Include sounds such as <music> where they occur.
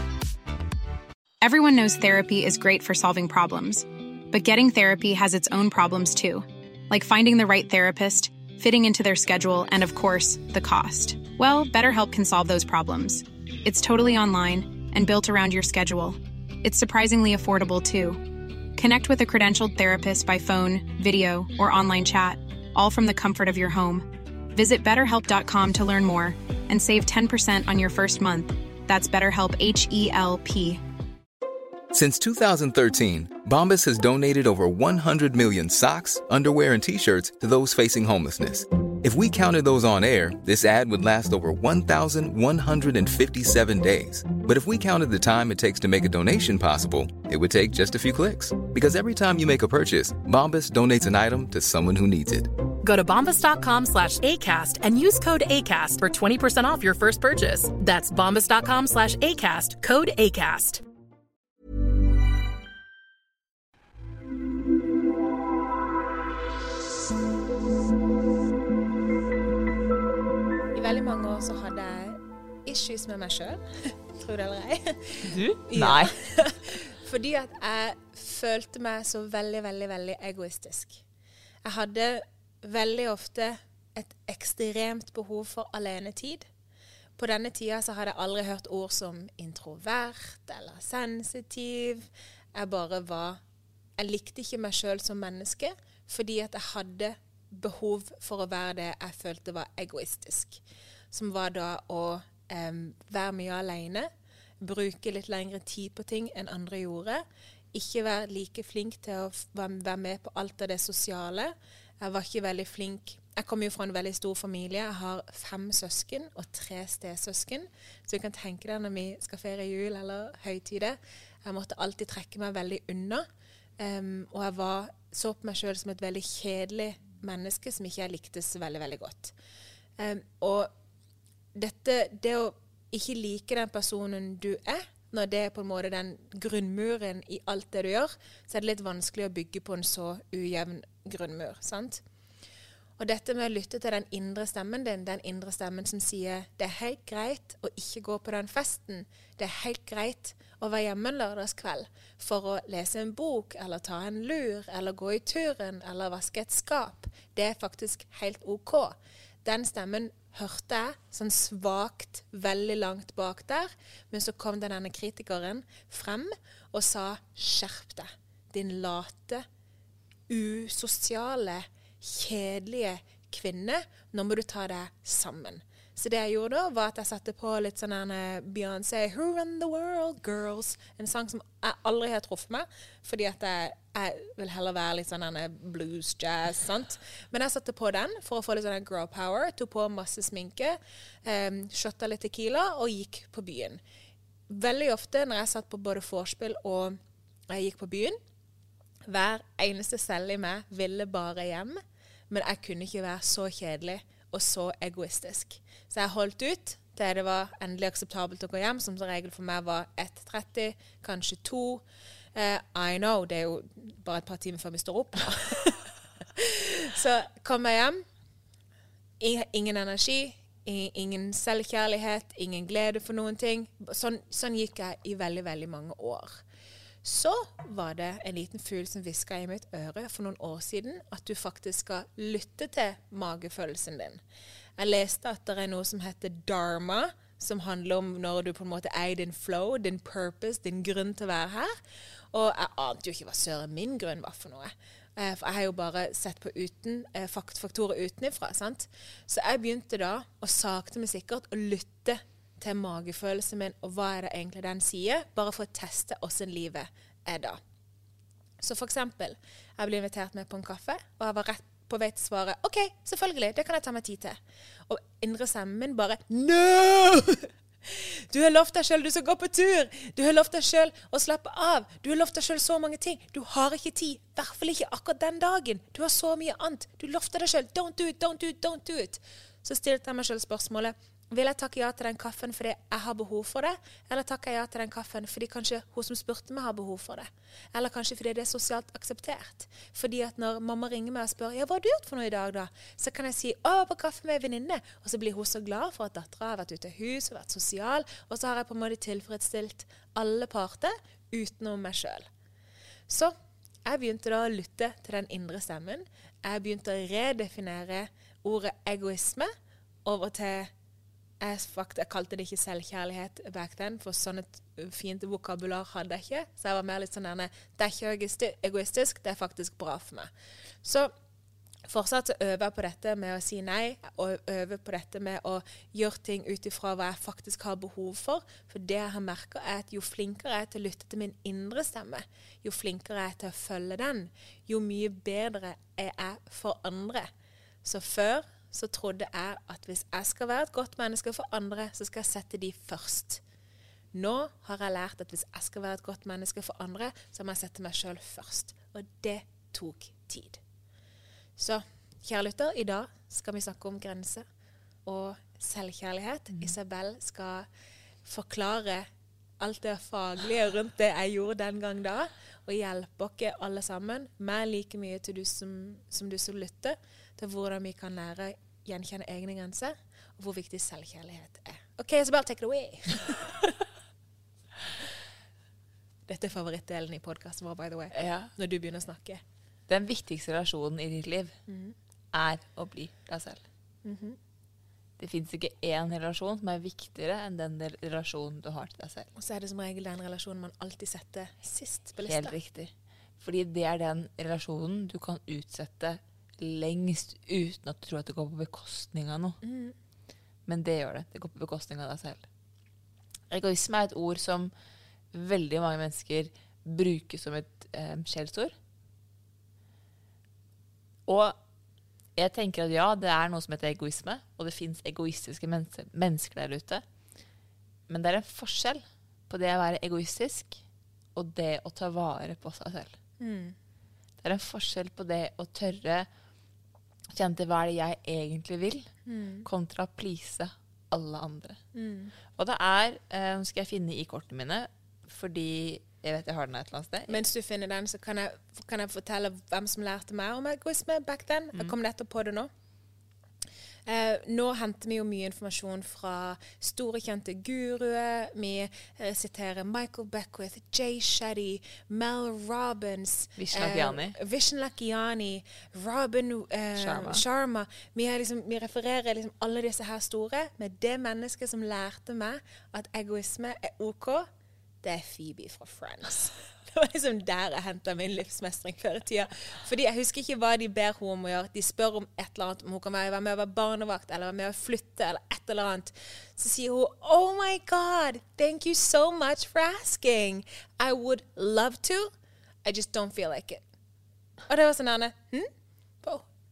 Everyone knows therapy is great for solving problems, but getting therapy has its own problems too, like finding the right therapist, fitting into their schedule, and of course, the cost. Well, BetterHelp can solve those problems. It's totally online and built around your schedule. It's surprisingly affordable too. Connect with a credentialed therapist by phone, video, or online chat, all from the comfort of your home. Visit betterhelp.com to learn more and save 10% on your first month. That's BetterHelp H E L P. Since 2013, Bombas has donated over 100 million socks, underwear, and t shirts to those facing homelessness. If we counted those on air, this ad would last over 1,157 days. But if we counted the time it takes to make a donation possible, it would take just a few clicks. Because every time you make a purchase, Bombas donates an item to someone who needs it. Go to bombas.com slash ACAST and use code ACAST for 20% off your first purchase. That's bombas.com slash ACAST, code ACAST. Veldig mange år så hadde jeg issues med meg sjøl. <laughs> Tror det eller ei. Du? <laughs> Ja. Nei. <laughs> Fordi at jeg følte meg så veldig, veldig, veldig egoistisk. Jeg hadde veldig ofte et ekstremt behov for alenetid. På denne tida så hadde jeg aldri hørt ord som introvert eller sensitiv. Jeg bare var Jeg likte ikke meg sjøl som menneske fordi at jeg hadde behov for å være det jeg følte var egoistisk. Som var da å eh, være mye aleine, bruke litt lengre tid på ting enn andre gjorde. Ikke være like flink til å være med på alt av det sosiale. Jeg var ikke veldig flink Jeg kommer jo fra en veldig stor familie. Jeg har fem søsken og tre stesøsken. Så du kan tenke deg når vi skal feire jul eller høytider. Jeg måtte alltid trekke meg veldig unna. Um, og jeg var, så på meg sjøl som et veldig kjedelig menneske som ikke jeg likte så veldig, veldig godt. Em, og dette, det å ikke like den personen du er, når det er på en måte den grunnmuren i alt det du gjør, så er det litt vanskelig å bygge på en så ujevn grunnmur. sant? Og dette med å lytte til den indre stemmen din, den indre stemmen som sier det er helt greit å ikke gå på den festen, det er helt greit å være hjemme en lørdagskveld for å lese en bok, eller ta en lur, eller gå i turen, eller vaske et skap. Det er faktisk helt OK. Den stemmen hørte jeg sånn svakt, veldig langt bak der, men så kom den denne kritikeren frem og sa skjerp deg, din late, usosiale, kjedelige kvinne. Nå må du ta deg sammen. Så det jeg gjorde da, var at jeg satte på litt sånn eh, Beyoncé 'Who Run The World Girls'. En sang som jeg aldri har truffet meg, fordi at jeg, jeg vil heller være litt sånn blues, jazz, sant. Men jeg satte på den for å få litt sånn grow power. Tok på masse sminke, um, shotta litt Tequila og gikk på byen. Veldig ofte når jeg satt på både vorspiel og jeg gikk på byen, hver eneste celle i meg ville bare hjem, men jeg kunne ikke være så kjedelig og så egoistisk. Så jeg holdt ut til det var endelig akseptabelt å gå hjem, som som regel for meg var 1.30, kanskje 2. Uh, I know, det er jo bare et par timer før vi står opp <laughs> så kom jeg hjem. Ingen energi, ingen selvkjærlighet, ingen glede for noen ting. Sånn, sånn gikk jeg i veldig, veldig mange år. Så var det en liten fugl som hviska i mitt øre for noen år siden at du faktisk skal lytte til magefølelsen din. Jeg leste at det er noe som heter dharma, som handler om når du på en måte er i din flow, din purpose, din grunn til å være her. Og jeg ante jo ikke hva søren min grunn var for noe. Eh, For jeg har jo bare sett på uten, eh, faktorer utenifra. sant? Så jeg begynte da, og sakte, men sikkert, å lytte til magefølelsen min, og hva er det egentlig den sier, bare for å teste åssen livet er da. Så for eksempel, jeg ble invitert med på en kaffe, og jeg var rett på vei til svaret OK, selvfølgelig, det kan jeg ta meg tid til. Og indre stemmen min bare No! Du har lovt deg sjøl du skal gå på tur. Du har lovt deg sjøl å slappe av. Du har lovt deg sjøl så mange ting. Du har ikke tid. I hvert fall ikke akkurat den dagen. Du har så mye annet. Du lovte deg sjøl. Don't do it, don't do it, don't do it. Så stilte jeg meg sjøl spørsmålet vil jeg takke ja til den kaffen fordi jeg har behov for det, eller takker jeg ja til den kaffen fordi kanskje hun som spurte meg, har behov for det? Eller kanskje fordi det er sosialt akseptert? Fordi at når mamma ringer meg og spør ja, hva har du gjort for noe i dag, da? Så kan jeg si å, på kaffe med ei venninne. Og så blir hun så glad for at dattera har vært ute av hus og vært sosial. Og så har jeg på en måte tilfredsstilt alle parter utenom meg sjøl. Så jeg begynte da å lytte til den indre stemmen. Jeg begynte å redefinere ordet egoisme over til jeg, fakt, jeg, kalte det ikke selvkjærlighet back then, for sånn fint vokabular hadde jeg ikke. Så jeg var mer litt sånn derne Det er ikke egoistisk, det er faktisk bra for meg. Så fortsatt øver jeg på dette med å si nei, og øver på dette med å gjøre ting ut ifra hva jeg faktisk har behov for. For det jeg har merka, er at jo flinkere jeg er til å lytte til min indre stemme, jo flinkere jeg er til å følge den, jo mye bedre er jeg for andre. Så før så trodde jeg at hvis jeg skal være et godt menneske for andre, så skal jeg sette de først. Nå har jeg lært at hvis jeg skal være et godt menneske for andre, så må jeg sette meg sjøl først. Og det tok tid. Så kjære lytter, i dag skal vi snakke om grenser og selvkjærlighet. Mm. Isabel skal forklare alt det faglige rundt det jeg gjorde den gang da, og hjelpe oss alle sammen, meg like mye til du som, som du som lytter, til hvordan vi kan lære gjenkjenne egne grenser, og hvor viktig selvkjærlighet er. OK, så bare take it away. <laughs> Dette er favorittdelen i podkasten vår, by the way. Ja. Når du begynner å snakke. Den viktigste relasjonen i ditt liv mm. er å bli deg selv. Mm -hmm. Det fins ikke én relasjon som er viktigere enn den relasjonen du har til deg selv. Og så er det som regel den relasjonen man alltid setter sist på lista. Helt riktig. Fordi det er den relasjonen du kan utsette lengst uten at du tror at det går på bekostning av noe. Mm. Men det gjør det. Det går på bekostning av deg selv. Egoisme er et ord som veldig mange mennesker bruker som et eh, skjellsord. Og jeg tenker at ja, det er noe som heter egoisme, og det fins egoistiske mennesker der ute. Men det er en forskjell på det å være egoistisk og det å ta vare på seg selv. Mm. Det er en forskjell på det å tørre kjente hva er det jeg egentlig vil, mm. kontra please alle andre. Mm. Og det er eh, Nå skal jeg finne i kortene mine, fordi jeg vet jeg har den et eller annet sted. Mens du finner den, så kan jeg, kan jeg fortelle hvem som lærte meg om egoisme back then. Jeg mm. kom nettopp på det nå. Eh, nå henter vi jo mye informasjon fra store, kjente guruer. Vi eh, siterer Michael Beckwith, Jay Shetty, Mel Robbins Vishen Lakiani. Eh, Vishen Lakiani Robin eh, Sharma. Sharma. Vi, liksom, vi, refererer liksom alle disse her store. med det mennesket som lærte meg at egoisme er OK, det er Phoebe fra Friends. <laughs> Det var liksom der jeg henta min livsmestring før i tida. Fordi jeg husker ikke hva de ber henne om å gjøre. De spør om et eller annet, om hun kan være med å være barnevakt eller være med å flytte eller et eller annet. Så sier hun Oh my God, thank you so much for asking. I would love to. I just don't feel like it. Og det var sånn Erne, hm?